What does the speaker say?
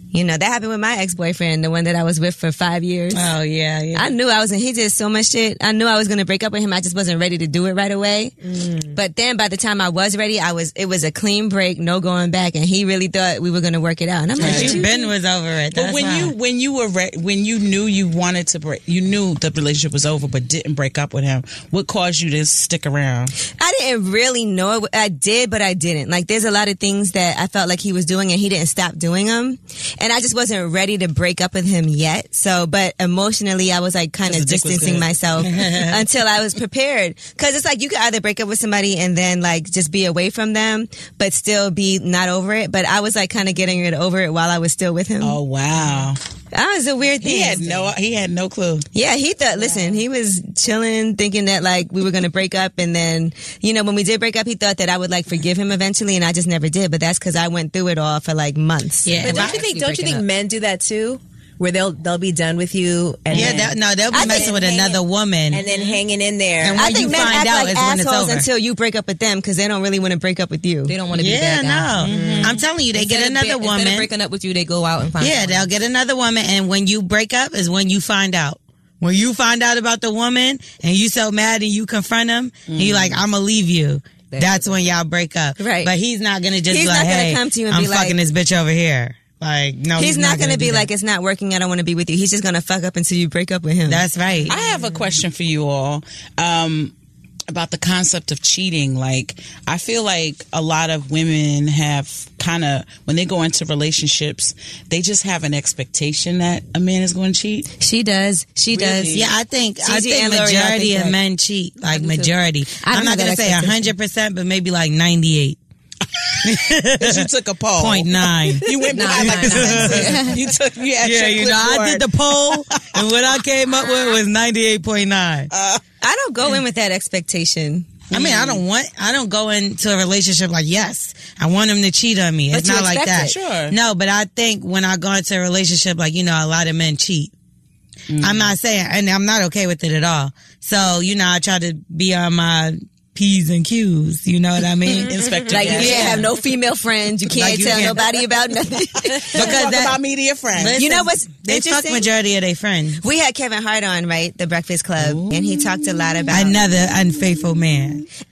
You know, that happened with my ex boyfriend, the one that I was with for five years. Oh yeah, yeah. I knew I was, and he did so much shit. I knew I was gonna break up with him. I just wasn't ready to do it right away. But then by the time I was ready, I was. It was a clean break, no going back, and he really thought we were gonna work it out. And I'm like, But "You- you Ben was over it. But when you when you were re- when you knew you wanted to break, you knew the relationship was over, but didn't break up with him. What caused you to stick around? I didn't really know it. I did, but I didn't. Like, there's a lot of things that I felt like he was doing and he didn't stop doing them. And I just wasn't ready to break up with him yet. So, but emotionally, I was like kind of the dick was distancing good. myself until I was prepared. Cause it's like you could either break up with somebody and then like just be away from them, but still be not over it. But I was like kind of getting rid over it while I was still with him. Oh wow, That was a weird thing. he had no he had no clue. Yeah, he thought. Listen, he was chilling, thinking that like we were gonna break up, and then you know when we did break up, he thought that I would like forgive him eventually, and I just never did. But that's because I went through it all for like months. Yeah, but if don't I you think see don't you breaking think up- men do that too where they'll they'll be done with you and yeah, then, that, no, they'll be think messing with another woman. and then hanging in there And I when think you men find act out like is when it's assholes over. until you break up with them because they don't really want to break up with you. They don't want to be yeah, that guy. no. Mm-hmm. I'm telling you, they get Instead of another be- woman. Instead of breaking up with you, they go out and find. Uh-huh. Yeah, someone. they'll get another woman, and when you break up is when you find out. When you find out about the woman, and you so mad, and you confront him, and you like, "I'm gonna leave you." That's when y'all break up, Right. But he's not gonna just He's be like, not gonna "Hey, come to you and I'm be like- fucking this bitch over here." Like, no, He's, not, gonna, do be that. like it's not working. I don't want to be with you. He's just gonna fuck up until you break up with him. "That's right." I have a question for you all um, about the concept of cheating. Like, I feel like a lot of women have kind of, when they go into relationships, they just have an expectation that a man is going to cheat. she does. She does. Yeah, I think I Gigi think and Lori, I majority think of that- men cheat. Like majority. I'm don't not have that gonna say hundred percent, but maybe like ninety eight Because you took a poll. point nine. You went by like the census. You took, you had Yeah, your you know, I did clipboard. the poll, and what I came up with was ninety eight point nine. I don't go in with that expectation. I Mm. mean, I don't want, I don't go into a relationship like, yes, I want him to cheat on me. But it's you not like expect that. it. Sure. No, but I think when I go into a relationship, like, you know, a lot of men cheat. Mm. I'm not saying, and I'm not okay with it at all. So, you know, I try to be on my P's and Q's. You know what I mean? Inspector Like you Gadget. can't have no female friends. You can't Like, you tell can't- nobody about nothing. because Talk about that, media friends. listen, You know what's they fuck interesting? majority of their friends. We had Kevin Hart on, right? The Breakfast Club. And he talked a lot about. Another unfaithful man.